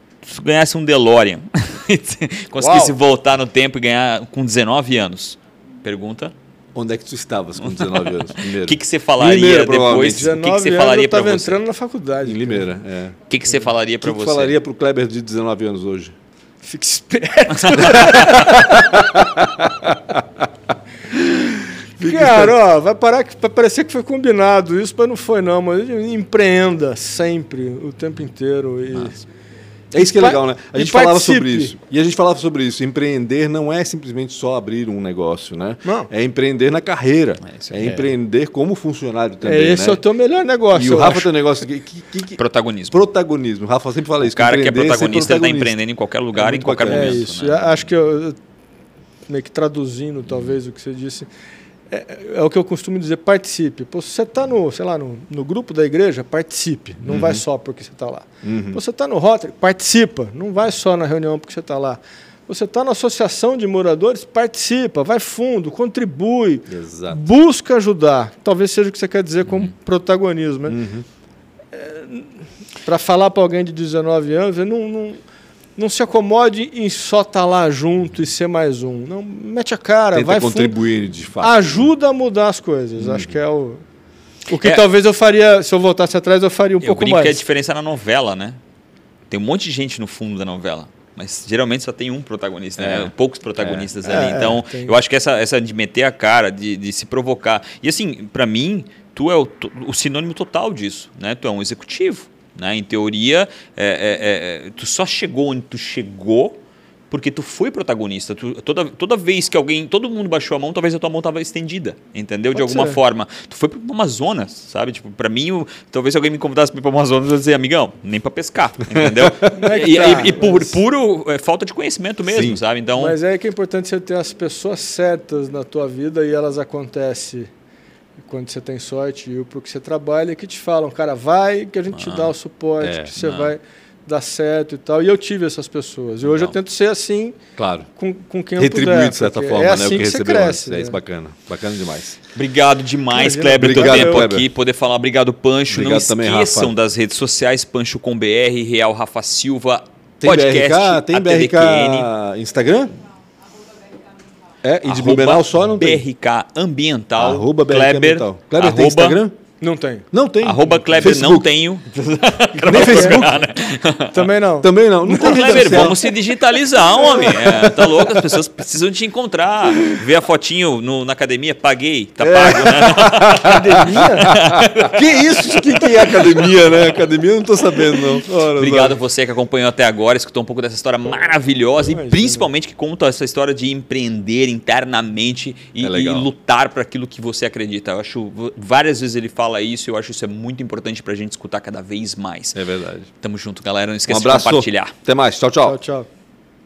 se tu ganhasse um DeLorean, conseguisse Uau. voltar no tempo e ganhar com 19 anos. Pergunta. Onde é que tu estavas com 19 anos primeiro? O que, que você falaria Limeira, depois? provavelmente. O que, 19 que você anos eu falaria para estava você? entrando na faculdade. Em cara. Limeira, é. O que, que você falaria O que para que você? tu falaria pro Kleber de 19 anos hoje? Fica esperto. Cara, ó, vai parar que vai parecer que foi combinado isso, mas não foi não. Mas empreenda sempre, o tempo inteiro. E... É isso que é E pa- legal, né? A e gente falava participe. sobre isso. E a gente falava sobre isso. Empreender não é simplesmente só abrir um negócio, né? Não. É empreender na carreira. É, isso É, é- empreender como funcionário também. é, esse né? é o teu melhor negócio. E o eu Rafa acho. tem um negócio que, que- que- que- Protagonismo. protagonismo. O Rafa sempre fala isso. o cara que é empreender é ser protagonista, ele tá está protagonista. empreendendo em qualquer lugar, É em muito qualquer bacana. É momento. isso. né? Eu Acho que eu, eu- meio que traduzindo talvez o que você disse. É, é o que eu costumo dizer, participe. Pô, se você está no, sei lá, no, no grupo da igreja, participe. Não vai só porque você está lá. Uhum. Pô, Você está no Rotary, participa. Não vai só na reunião porque você está lá. Você está na associação de moradores, participa, vai fundo, contribui, Exato. busca ajudar. Talvez seja o que você quer dizer Uhum. com protagonismo. Né? para falar para alguém de 19 anos, não, não, não se acomode em só estar lá junto e ser mais um. Não, mete a cara, Tenta vai fundo, Ah, contribuir de fato. ajuda a mudar as coisas. Acho que é o o que Uhum. É. talvez eu faria, se eu voltasse atrás, eu faria um Eu pouco brinco que é a mais. diferença na novela, né? Tem um monte de gente no fundo da novela. Mas geralmente só tem um protagonista, né? Poucos protagonistas ali. É, então, tem. eu acho que essa, essa de meter a cara, de, de se provocar. E assim, pra mim, tu é o, to- o sinônimo total disso, né? Tu é um executivo. Né? Em teoria, é- é- é- tu só chegou onde tu chegou porque tu foi protagonista. Tu- toda, toda vez que alguém, todo mundo baixou a mão, talvez a tua mão estava estendida, entendeu? de Pode alguma ser. forma. Tu foi pro Amazonas, sabe? Tipo, pra mim, o- talvez alguém me convidasse para ir pro Amazonas, eu ia dizer, amigão, nem pra pescar, entendeu? é que e tá? e- e por Mas- puro é, falta de conhecimento mesmo, Sim. sabe? Então, Mas é que é importante você ter as pessoas certas na tua vida e elas acontecem quando você tem sorte e o pro que você trabalha que te falam, cara, vai que a gente te dá o suporte, É, que você não. vai dar certo e tal. E eu tive essas pessoas. E hoje Legal. eu tento ser assim Claro. com, com quem eu Retribuir puder. de certa porque forma, é né? assim o que, você recebeu antes. cresce. É né? isso, bacana. Bacana demais. obrigado demais, Imagina, Kleber, teu obrigado, tempo Kleber. aqui, poder falar. Obrigado, Pancho. Não Obrigado também, esqueçam Rafa. das redes sociais, Pancho com BR, Real Rafa Silva, Tem podcast, BRK, tem BRK ATDQN. Instagram? É, e de arroba Blumenau só não tem. BRK Ambiental. Arroba BRK Kleber. Ambiental. Kleber tem arroba- Instagram? Não tem. Não tem. Arroba Kleber, não Facebook. tenho. Nem Facebook? Também não. Também não. é. Não tem rede Kleber, social. vamos se digitalizar, homem. É, tá louco? As pessoas precisam te encontrar. Ver a fotinho no- na academia, paguei, tá É. pago, né? Academia? Que isso? O que, que é academia, né? Academia eu não tô sabendo, não. Ora, Obrigado ora. a você que acompanhou até agora, escutou um pouco dessa história maravilhosa e principalmente que conta essa história de empreender internamente e, É legal. e lutar para aquilo que você acredita. Eu acho, várias vezes ele fala isso e eu acho isso é muito importante pra gente escutar cada vez mais. É verdade. Tamo junto, galera. Não Um esquece de abraço. compartilhar. Até mais. Tchau, tchau. tchau, tchau.